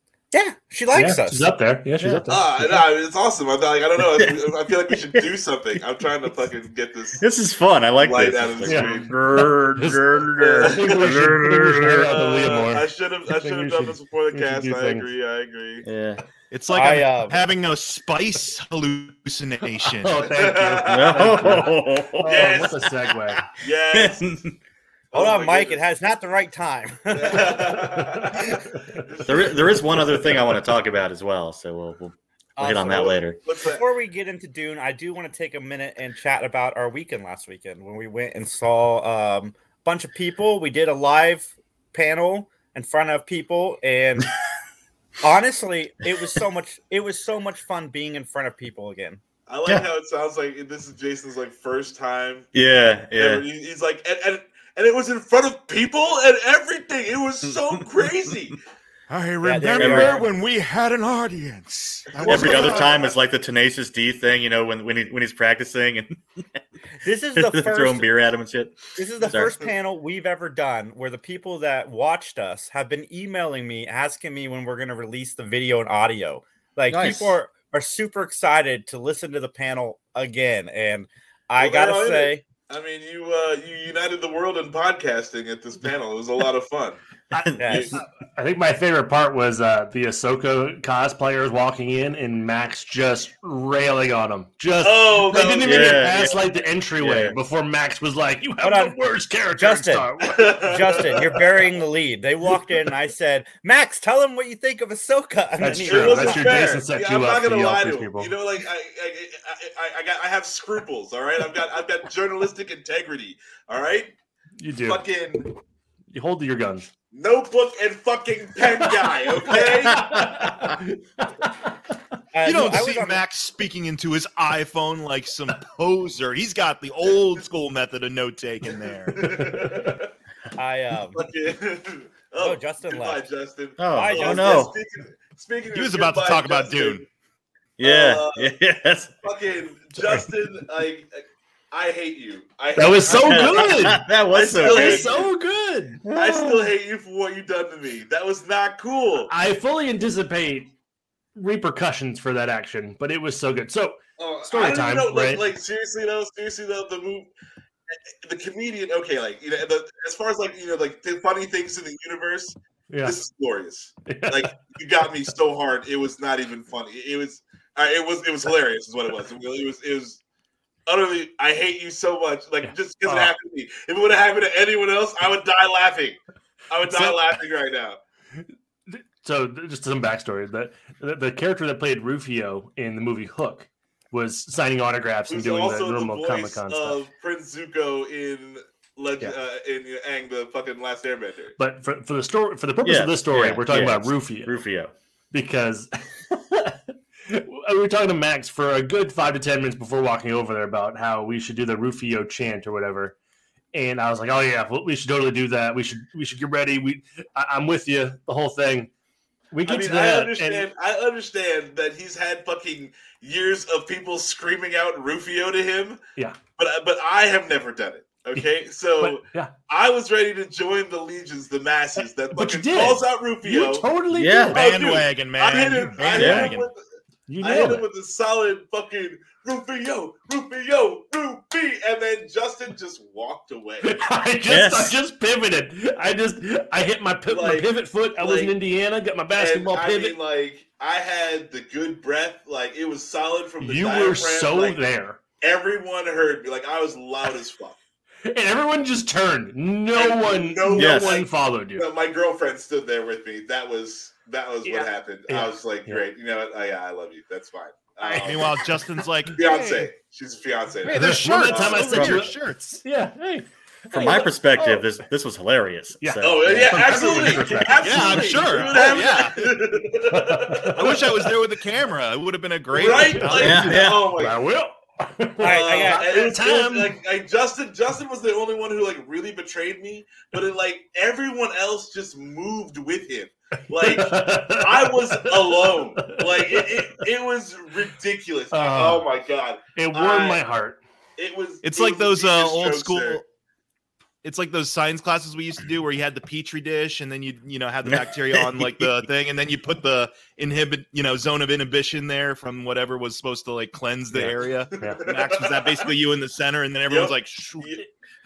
Yeah, she likes yeah, us. She's up there. Yeah, she's Yeah. up there. Ah, no, it's awesome. I'm like, I don't know. I feel like we should do something. I'm trying to fucking get this. This is fun. I like Light this. out of the It's like, screen. grrr, Just- grrr, I think we should- I think we should air out grrr. the- Leah Moore. I should have. I I think should have we done should- this before the we should cast. do I things. agree. I agree. Yeah. It's like I, I'm um, having a spice hallucination. Oh, thank you. Oh, Yes. What a segue. Yes. Hold Oh on, my Mike. It goodness. has not the right time. uh, There is, there is one other thing I want to talk about as well, so we'll, we'll, we'll hit Awesome. on that later. What's that? Before we get into Dune, I do want to take a minute and chat about our weekend last weekend when we went and saw um, a bunch of people. We did a live panel in front of people, and honestly, it was so much. It was so much fun being in front of people again. I like Yeah. how it sounds like this is Jason's like first time. Yeah, ever. yeah. He- He's like, and, and and it was in front of people and everything. It was so crazy. I there we remember are. when we had an audience. I was Every other alive. time is like the tenacious D thing, you know, when when, he, when he's practicing and This is the throwing first. beer at him and shit. This is the Sorry. first panel we've ever done where the people that watched us have been emailing me asking me when we're going to release the video and audio. Like Nice. people are, are super excited to listen to the panel again, and I Well, they're all gotta in say, I mean, you uh, you united the world in podcasting at this panel. It was a lot of fun. yes, I think my favorite part was uh, the Ahsoka cosplayers walking in and Max just railing on them. Just Oh, they didn't even get yeah, past like the entryway Yeah. before Max was like, "You have Hold the on. worst character." in Justin. Star Wars." Justin, you're burying the lead. They walked in, and I said, "Max, tell them what you think of Ahsoka." And That's then he- true. It wasn't That's your fair. Jason set Yeah, you I'm up not to gonna yell lie at to these him. people. You know, like I, I, I, I, I got, I have scruples. All right, I've got, I've got journalistic integrity. All right, You do. fucking You hold to your guns. notebook and fucking pen guy. Okay. uh, You no, don't I was see on the- Max speaking into his iPhone like some poser. He's got the old school method of note taking there. I um, Fucking- Oh, Justin goodbye, left. Justin. Oh, Why, oh Justin? no. Speaking, speaking He of was about to goodbye, talk about Justin, Dune. Yeah, Uh, yeah. that's- Fucking Justin, like I hate you. I hate That was so I- good. that was so I still That good. was so good. I still hate you for what you done to me. That was not cool. I fully anticipate repercussions for that action, but it was so good. So Oh, Story I don't time, even know, like, right? like seriously though, seriously though, the move, the comedian. Okay, like you know, the, as far as like you know, like the funny things in the universe. yeah, This is glorious. Like you got me so hard, it was not even funny. It was, uh, it was, it was hilarious. Is what it was. It was, it was, utterly, I hate you so much. Like, just because Oh. it happened to me. If it would have happened to anyone else, I would die laughing. I would die So- laughing right now. So th- just some backstory. The, the the character that played Rufio in the movie Hook was signing autographs and Who's doing the also the, normal Comic voice Con of stuff. Prince Zuko in Legend Yeah. uh, in Ang the fucking Last Airbender. But for, for the story, for the purpose Yeah, of this story, yeah, we're talking yeah, about Rufio Rufio. because we were talking to Max for a good five to ten minutes before walking over there about how we should do the Rufio chant or whatever. And I was like, "Oh yeah, well, we should totally do that. We should we should get ready. We I, I'm with you the whole thing." We get I mean, to I that, understand. and I understand that he's had fucking years of people screaming out Rufio to him. Yeah. but uh, but I have never done it. Okay, so but, yeah, I was ready to join the legions, the masses that But you fucking did. calls out you Rufio. Oh, totally Yeah. did. Bandwagon, man. I hit You him. I hit Bandwagon. him, with, You I hit nailed him it. with a solid fucking Rufio, Rufio, Rufi, and then Justin just walked away. I just Yes. I just pivoted. I just I hit my, pi- my Like- pivot foot. I was in like- Indiana. Got my basketball and, I pivot. mean, like I had the good breath. Like it was solid from the you were diaphragm, so like, there, Everyone heard me. Like I was loud as fuck. and everyone just turned. No And one, no no, Yes. one followed you. But my girlfriend stood there with me. That was that was Yeah. what happened. Yeah. I was like, Yeah. great. You know what? Oh, yeah, I love you. That's fine. Um, Meanwhile, Justin's like, fiance. Hey, She's a fiance. hey now. there's One shirts. of the time I Over said here, you- shirts. Yeah. Hey. From Hey, my look- perspective, oh. this this was hilarious. Yeah. So, Oh yeah, From absolutely, everyone's absolutely. perspective. Yeah, I'm sure. You would Oh, have- I wish I was there with the camera. It would have been a great right? Like, Yeah, yeah. Oh my I will. right, I got- Uh, and it was- it was, Time. like I, Justin, Justin was the only one who like really betrayed me, but it, like everyone else just moved with him. Like I was alone. Like it, it, it was ridiculous. Uh, oh my god, It warmed I- my heart. it was. It's it like was those uh, deepest old strokes school. there. It's like those science classes we used to do, where you had the petri dish, and then you you know had the bacteria on like the thing, and then you put the inhibit you know zone of inhibition there from whatever was supposed to like cleanse the Yeah. area. Yeah. Max was that basically you in the center, and then everyone's Yep. like, "Shoo."